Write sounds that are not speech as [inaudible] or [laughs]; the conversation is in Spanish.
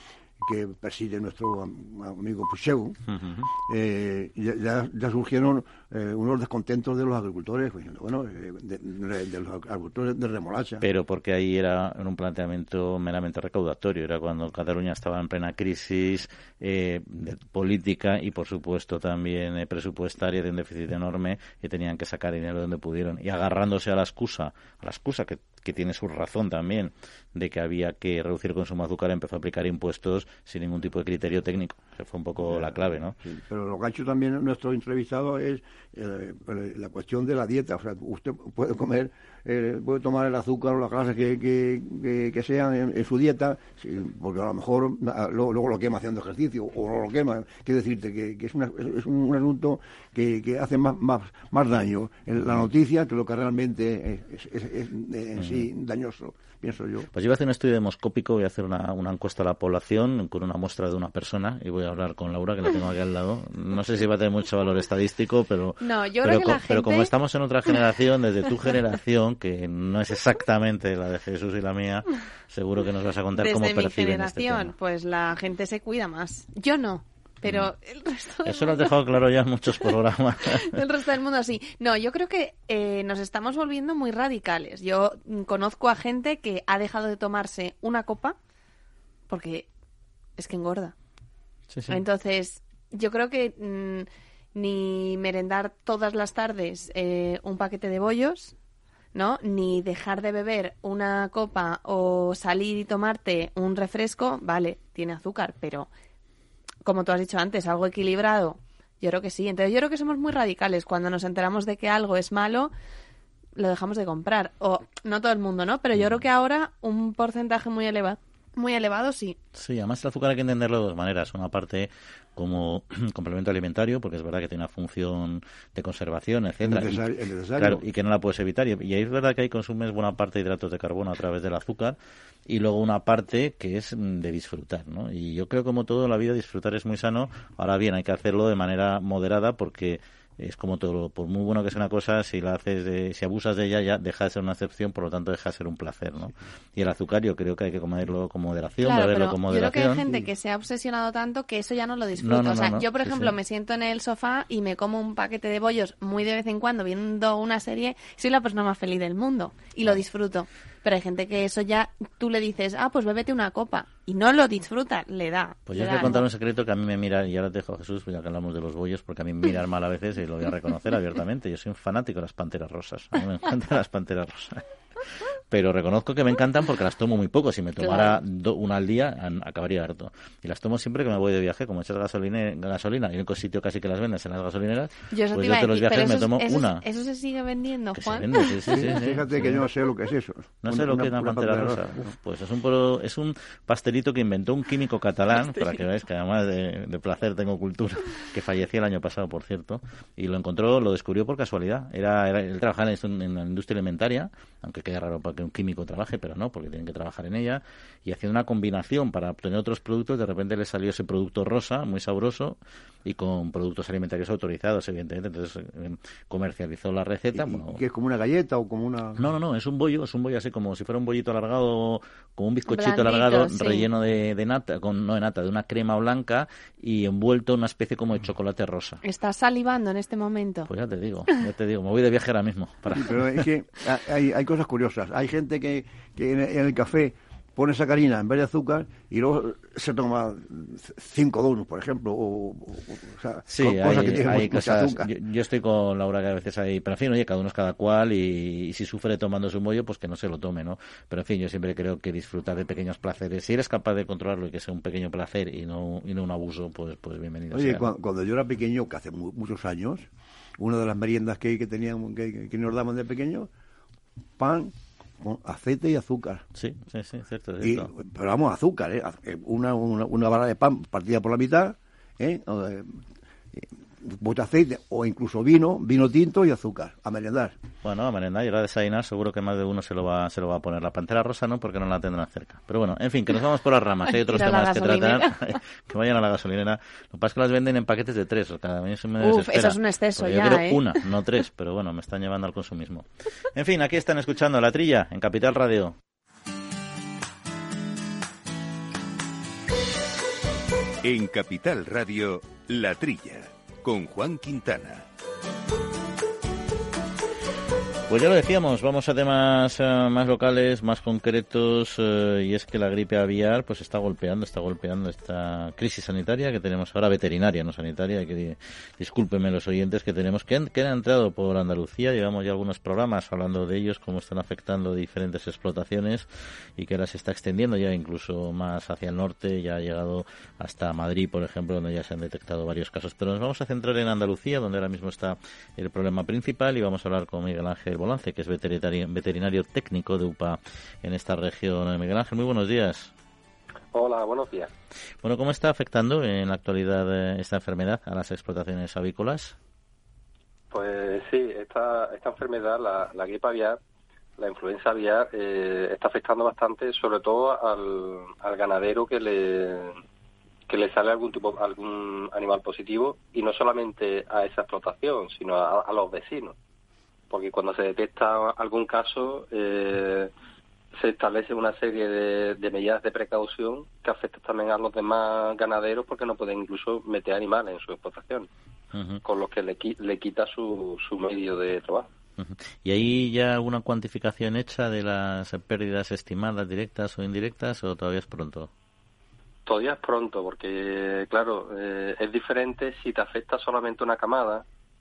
que preside nuestro amigo Pucheu, eh, ya, ya, surgieron eh, unos descontentos de los agricultores, pues, bueno, eh, de, los agricultores de remolacha. Pero porque ahí era un planteamiento meramente recaudatorio, era cuando Cataluña estaba en plena crisis de política y, por supuesto, también presupuestaria de un déficit enorme y tenían que sacar dinero donde pudieron. Y agarrándose a la excusa, a la excusa que, que tiene su razón también, de que había que reducir el consumo de azúcar, empezó a aplicar impuestos sin ningún tipo de criterio técnico. Esa fue un poco la clave, ¿no? pero lo que ha hecho también nuestro entrevistado es eh, la cuestión de la dieta. O sea, usted puede comer, eh, puede tomar el azúcar o las grasas que, que, sean en, su dieta, porque a lo mejor luego, lo quema haciendo ejercicio o no lo quema. Quiero decirte que, es, es un asunto que, hace más, más, más daño en la noticia que lo que realmente es, en sí dañoso pienso yo. Pues yo voy a hacer un estudio demoscópico, voy a hacer una, una, encuesta a la población con una muestra de una persona y voy a hablar con Laura, que la tengo aquí al lado. No sé si va a tener mucho valor estadístico, pero, no, yo pero, creo que pero como estamos en otra generación, desde tu generación, que no es exactamente la de Jesús y la mía, seguro que nos vas a contar cómo perciben este generación, pues la gente se cuida más. Yo no pero mm. el resto Eso lo has dejado claro ya en muchos programas. [laughs] el resto del mundo sí. No, yo creo que eh, nos estamos volviendo muy radicales. Yo mm, conozco a gente que ha dejado de tomarse una copa porque es que engorda. Entonces, yo creo que mm, ni merendar todas las tardes eh, un paquete de bollos, ¿no? Ni dejar de beber una copa o salir y tomarte un refresco, vale, tiene azúcar, pero como tú has dicho antes, algo equilibrado. Yo creo que sí. Entonces yo creo que somos muy radicales. Cuando nos enteramos de que algo es malo, lo dejamos de comprar. O no todo el mundo, ¿no? Pero yo creo que ahora un porcentaje muy elevado muy elevado, sí. Sí, además el azúcar hay que entenderlo de dos maneras. Una parte como [clears throat] complemento alimentario, porque es verdad que tiene una función de conservación, etcétera, y, que no la puedes evitar. Y, ahí es verdad que hay consumes buena parte de hidratos de carbono a través del azúcar y luego una parte que es de disfrutar, ¿no? Y yo creo como todo en la vida disfrutar es muy sano. Ahora bien, hay que hacerlo de manera moderada porque es como todo, por muy bueno que sea una cosa, si la haces, si abusas de ella, ya deja de ser una excepción, por lo tanto deja de ser un placer, ¿no? Y el azúcar yo creo que hay que comerlo con moderación, beberlo con moderación. Yo creo que hay gente que se ha obsesionado tanto que eso ya no lo disfruta. o sea, yo por ejemplo me siento en el sofá y me como un paquete de bollos muy de vez en cuando viendo una serie, soy la persona más feliz del mundo y lo disfruto. Pero hay gente que eso ya tú le dices, ah, pues bébete una copa. Y no lo disfruta, le da. Pues yo te voy a contar un secreto que a mí me mira, y ahora te dejo Jesús, ya que hablamos de los bollos, porque a mí me miran mal a veces y lo voy a reconocer abiertamente. Yo soy un fanático de las panteras rosas. A mí me encantan las panteras rosas pero reconozco que me encantan porque las tomo muy poco. Si me tomara una al día, acabaría harto. Y las tomo siempre que me voy de viaje, como echas gasolina, gasolina, y el único sitio casi que las vendes en las gasolineras, yo pues yo los viajes me tomo una. Eso se sigue vendiendo, Juan. [laughs] Fíjate que yo no sé lo que es eso. No sé lo que es una pantera rosa. pues es un, es un pastelito que inventó un químico catalán, para que veáis que además de, placer tengo cultura, que falleció el año pasado, por cierto, y lo encontró, lo descubrió por casualidad. Era, era él trabajaba en, en la industria alimentaria, aunque queda raro para que un químico trabaje, pero no, porque tienen que trabajar en ella, y haciendo una combinación para obtener otros productos, de repente le salió ese producto rosa, muy sabroso, y con productos alimentarios autorizados, evidentemente, entonces eh, comercializó la receta. ¿Que es como una galleta o como una...? No, no, no, es un bollo, es un bollo así como si fuera un bollito alargado, como un bizcochito alargado, relleno de, nata, con, no de nata, de una crema blanca y envuelto en una especie como de chocolate rosa. ¿Estás salivando en este momento? Pues ya te digo, ya te digo, me voy de viaje ahora mismo. pero es que [laughs] hay, hay cosas curiosas. Hay gente que, que en el café pone sacarina en vez de azúcar y luego se toma cinco donuts, por ejemplo, o, sea, sí, cosas que tienen azúcar. Yo, estoy con Laura que a veces hay, pero en fin, oye, cada uno es cada cual y, si sufre tomando su mollo, pues que no se lo tome, ¿no? Pero en fin, yo siempre creo que disfrutar de pequeños placeres, si eres capaz de controlarlo y que sea un pequeño placer y no, y no un abuso, pues, pues bienvenido. Oye, Cuando, yo era pequeño, que hace muchos años, una de las meriendas que, que teníamos, que, que nos daban de pequeño, pan con aceite y azúcar. Sí, sí, sí, cierto. pero vamos, azúcar, ¿eh? una, una, una vara de pan partida por la mitad, ¿eh? De aceite o incluso vino, vino tinto y azúcar, a merendar. Bueno, a merendar y ahora desayunar seguro que más de uno se lo va se lo va a poner. La pantera rosa no, porque no la tendrán cerca. Pero bueno, en fin, que nos vamos por las ramas. Hay [laughs] otros temas que tratar. [laughs] que vayan a la gasolinera. Lo que pasa es que las venden en paquetes de tres. cada vez me Uf, eso es un exceso ya, Yo quiero ¿eh? una, no tres, pero bueno, me están llevando al consumismo. En fin, aquí están escuchando La Trilla, en Capital Radio. En Capital Radio, La Trilla con Juan Quintana. Pues ya lo decíamos, vamos a temas eh, más locales, más concretos, eh, y es que la gripe aviar pues está golpeando, está golpeando esta crisis sanitaria que tenemos ahora, veterinaria, no sanitaria, que discúlpenme los oyentes que tenemos, que que han entrado por Andalucía, llevamos ya algunos programas hablando de ellos, cómo están afectando diferentes explotaciones y que ahora se está extendiendo ya incluso más hacia el norte, ya ha llegado hasta Madrid, por ejemplo, donde ya se han detectado varios casos. Pero nos vamos a centrar en Andalucía, donde ahora mismo está el problema principal, y vamos a hablar con Miguel Ángel Bolance, que es veterinario, veterinario técnico de UPA en esta región. Miguel Ángel, muy buenos días. Hola, buenos días. Bueno, ¿cómo está afectando en la actualidad eh, esta enfermedad a las explotaciones avícolas? Pues sí, esta, esta enfermedad, la, la gripe aviar, la influenza aviar, eh, está afectando bastante, sobre todo al, al ganadero que le, que le sale algún tipo algún animal positivo y no solamente a esa explotación, sino a los vecinos porque cuando se detecta algún caso eh, se establece una serie de, medidas de precaución que afectan también a los demás ganaderos porque no pueden incluso meter animales en su explotación, con lo que le, le quita su, su medio de trabajo. ¿Y hay ya alguna cuantificación hecha de las pérdidas estimadas directas o indirectas o todavía es pronto? Todavía es pronto porque, claro, eh, es diferente si te afecta solamente una camada